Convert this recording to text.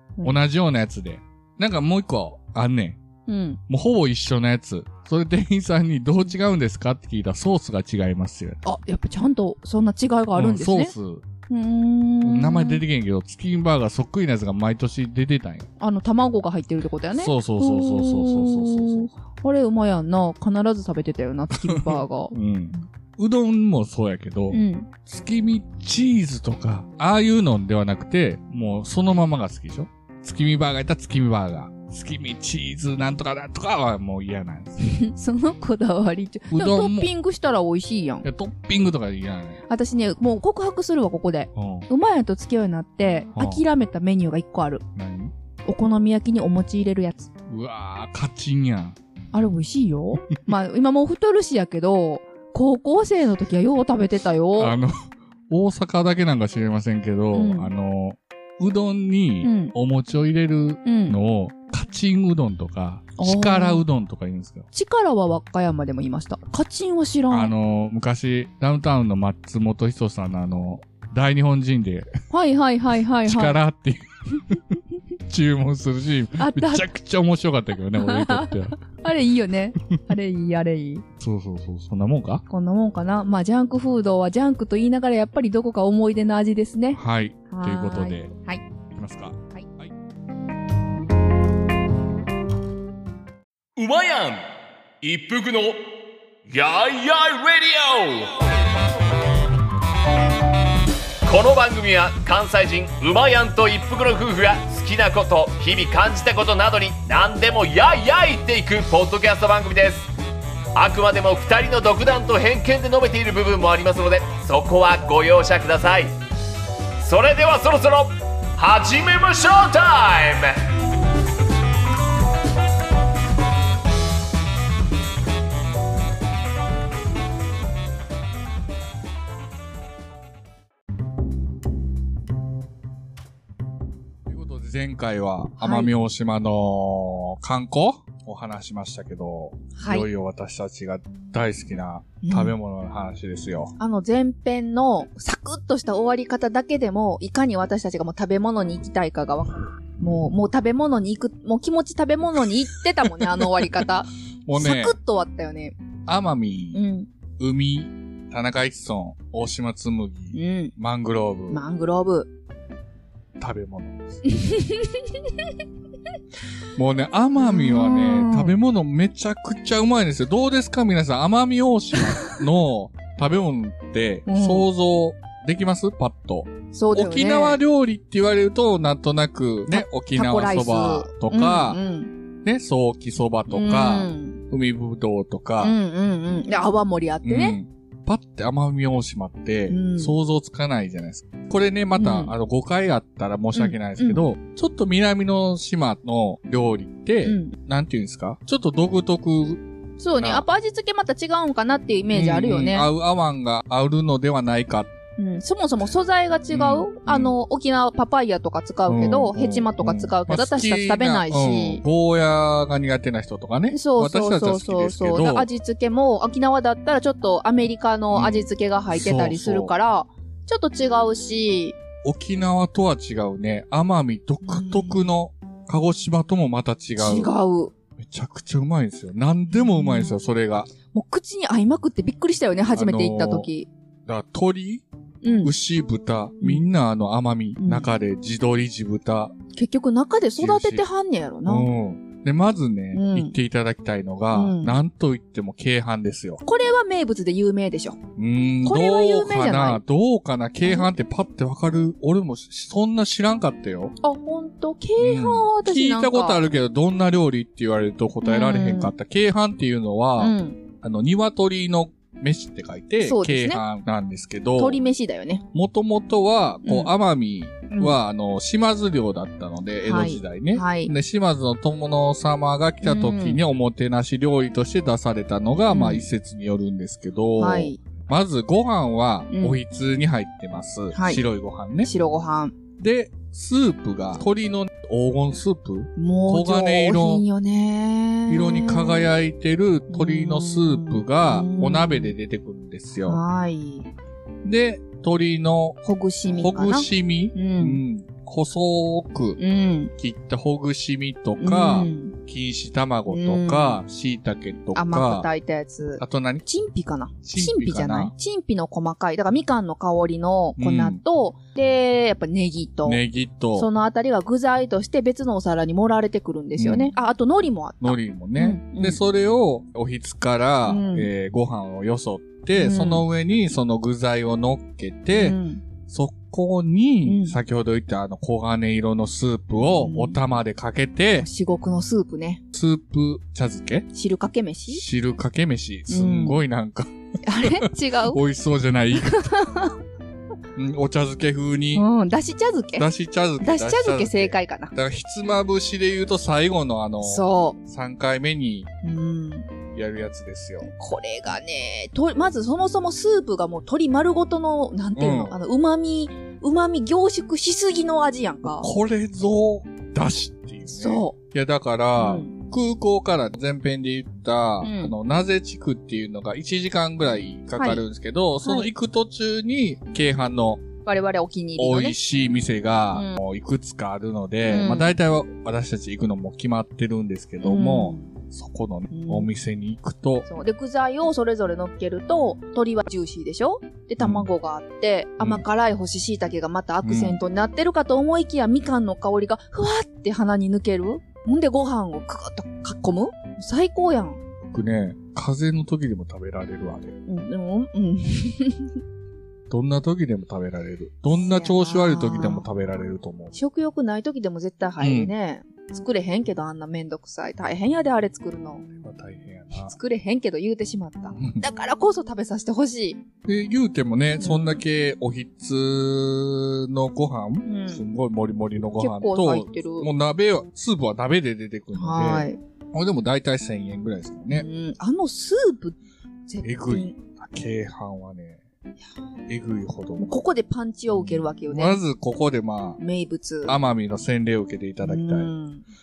同じようなやつで。なんかもう一個あんねん。うん。もうほぼ一緒のやつ。それ店員さんにどう違うんですかって聞いたらソースが違いますよ。あ、やっぱちゃんとそんな違いがあるんですうね。ソース。うーん。名前出てけんけど、チキンバーガーそっくりなやつが毎年出てたんよ。あの、卵が入ってるってことやね。そうそうそうそうそうそうそうあれ、うまやんな。必ず食べてたよな、月見バーガう。ー。うん。うどんもそうやけど、うん。月見チーズとか、ああいうのではなくて、もうそのままが好きでしょ月見バーガーやったら月見バーガー。月見チーズなんとかなんとかはもう嫌なんです。いそのこだわりちょ。うでもどトんもッピングしたら美味しいやん。やトッピングとか嫌なんや。私ね、もう告白するわ、ここで。うん。うまやんと付き合いになって、はあ諦めたメニューが一個ある。何お好み焼きにお餅入れるやつ。うわぁ、カチンやん。あれ美味し いよ。まあ、今もう太るしやけど、高校生の時はよう食べてたあよ。の、大阪だけなんか知りませんけど、うんあの、うどんにうんお餅を入れるうん。のを、カチンうどんとかあ、ー力うどんとか言うんですけど、力は和歌山でも言いました。カチンは知らあん。の、昔、ダウンタウンの松本人志さんのあの、大日本人で、はいはいはいはいはい。力っていう、注文する し、あっためちゃくちゃ面白かったけどね、俺にと っては。あれいいよね。あれいい、あれいい。そうそうそう、そんなもんかこんなもんかな。まあ、ジャンクフードはジャンクと言いながら、やっぱりどこか思い出の味ですね。はい、とということ。で、はい。いきますか。はい。うまやん一服のやいやいレディオこの番組は関西人うまやんと一服の夫婦が好きなこと日々感じたことなどに何でもやいやい言っていくポッドキャスト番組ですあくまでも2人の独断と偏見で述べている部分もありますのでそこはご容赦くださいそれではそろそろ始めましょうタイムということで、前回は奄美大島の観光お話しましたけど、、はいよい。いよ私たちが大好きな食べ物の話ですよ。あの前編のサクッとした終わり方だけでも、いかに私たちがもう食べ物に行きたいかがわかる。もう、もう食べ物に行く、もう気持ち食べ物に行ってた もんね、あの終わり方。もうねサ、クッと終わったよね。奄う美、ん。海、田中一村、大島紬、うん。マングローブ、マングローブ。食べ物です。もうね、奄美はうんね、食べ物めちゃくちゃうまいんですよ。どうですか皆さん、奄美大島の食べ物ってうん想像できますパッと。そうだよね。沖縄料理って言われると、なんとなくね、沖タコラ縄イスそばとか、うんうんね、ソーキそばとうか、ん海ぶどうとうか、んうんうん。で、泡盛りあってね。うんパッて奄美大島ってうん想像つかないじゃないですか。これね、また、うんあの、5回あったら申し訳ないですけど、ちょっと南の島の料理って、うん。なんていうんですかちょっと独特。そうね。なやっぱ味付けまた違うんかなっていうイメージあるよね。うん合う合わんが合うのではないか。うん、そもそも素材が違う、うんあの、沖縄パパイヤとか使うけど、うんヘチマとか使うけど、まあ私たち食べない好きうんし。ゴーヤーが苦手な人とかね。そうそうそ私うたちは好きそうですけそどう。な味付けも、沖縄だったらちょっとアメリカの味付けが入ってたりするから、ちょっと違うし、沖縄とは違うね。奄美独特の鹿児島ともまた違違う。う。もめちゃくちゃうまいんですよ。何でもうまいんですよ、それが。う口に合いまくってびっくりしたよね、初めて行った時。だから鳥、うん。牛、豚、みんなあの奄美、うん中で地鶏、地豚。結局中で育ててはんねやろうな。ん。で、まずね、うん言っていただきたいのが、うんなんと言っても京阪ですよ。これは名物で有名でしょ。うーん、これは有どう名じゃかないなどうかな京阪ってパッてわかる俺もしそんな知らんかったよ。あ、ほんと、京阪はうん私聞なんいたか、ことあるけど、どんな料理って言われると答えられへんかった。京阪っていうのは、うん。あの、鶏の飯って書いて、そうで京すね阪なんですけど、鶏飯だよね。もともとは、こう、うん奄美うんは、あの、島津領だったので、江は戸い時代ね。はいで、島津の友様が来た時におもてなし料理として出されたのが、うんまあ一説によるんですけど、はい。まずご飯はうんおひつに入ってます。はい白いご飯ね。白ご飯。で、スープが鶏の黄金スープもう黄金色上品よね。色にい輝いてる鶏のスープがうんお鍋で出てくるんですよ。はい。で、鶏のほぐしみほかなぐ。しみ、う。うんん、細くうん。切ったほぐしみとうか、ん錦糸卵とか、椎茸と甘くか、炊いたやつ。あと何チンピかなチンピチンピじかゃなないチンピの細かい。だからみかんの香りの粉と、で、やっぱネギと。ネギそと、のあたりが具材として別のお皿に盛られてくるんですよね。あ、あと海苔もあった。海苔もね。うんうんで、それをおひつから、うんえーご飯をよそって、うんその上にその具材を乗っけて、うんそこうに、ん先ほど言ったあの黄金色のスープをうんお玉でかけて、至極のスープね。スープ茶漬け汁かけ飯汁かけ飯。すんごいなんか、あれ違う美味しそうじゃ ない言い方うんお茶漬け風に、うん。だし茶漬けだし茶漬け。だし茶漬け正。解かなだ。から、ひつまぶしで言うと最後のあの、そ3回目にう。うん。やるやつですよ。これがね、と、まずそもそもスープがもう鶏丸ごとの、なんていうの、うんあの、旨味、旨味凝縮しすぎの味やんか。これぞ、だしっていうね。。そういや、だかう。ら、うん空港から前編で言った、んあの、なぜ地区っていうのが1時間ぐらいかかるんですけど、その行く途中に、京阪の我々お気に入りの美ね味。しい店がうん、もういくつかあるので、うんまあ大体は私たち行くのも決まってるんですけども、そこのね、うんお店に行くとうん、そう。で、具材をそれぞれ乗っけると、鶏はジューシーでしょで、卵があって、甘辛い干し椎茸がまたアクセントになってるかと思いきや、みかんの香りがふわって鼻に抜ける。ほんで、ご飯をクーッとかっこむ最高やん。僕ね、風邪の時でも食べられるあれ。うん、うん、うん。どんな時でも食べられる。どんな調子悪い時でも食べられると思う。食欲ない時でも絶対入るね。作れへんけどあんなめんどくさい。大変やであれ作るの。まあ大変やな。作れへんけど言うてしまった。だからこそ食べさせてほしい。で、言うてもね、んそんだけおひつのご飯、うんすんごいもりもりのご結飯構入とっ、てる。もう鍋は、スープは鍋で出てくるのはで、い、これでも大体1000円ぐらいですようね。ん。あのスープ、絶えぐ品。京阪はね、えぐいほど。もうここでパンチを受けるわけよね。まずここでま名物。あ、奄美の洗礼を受けていただきたうい。ん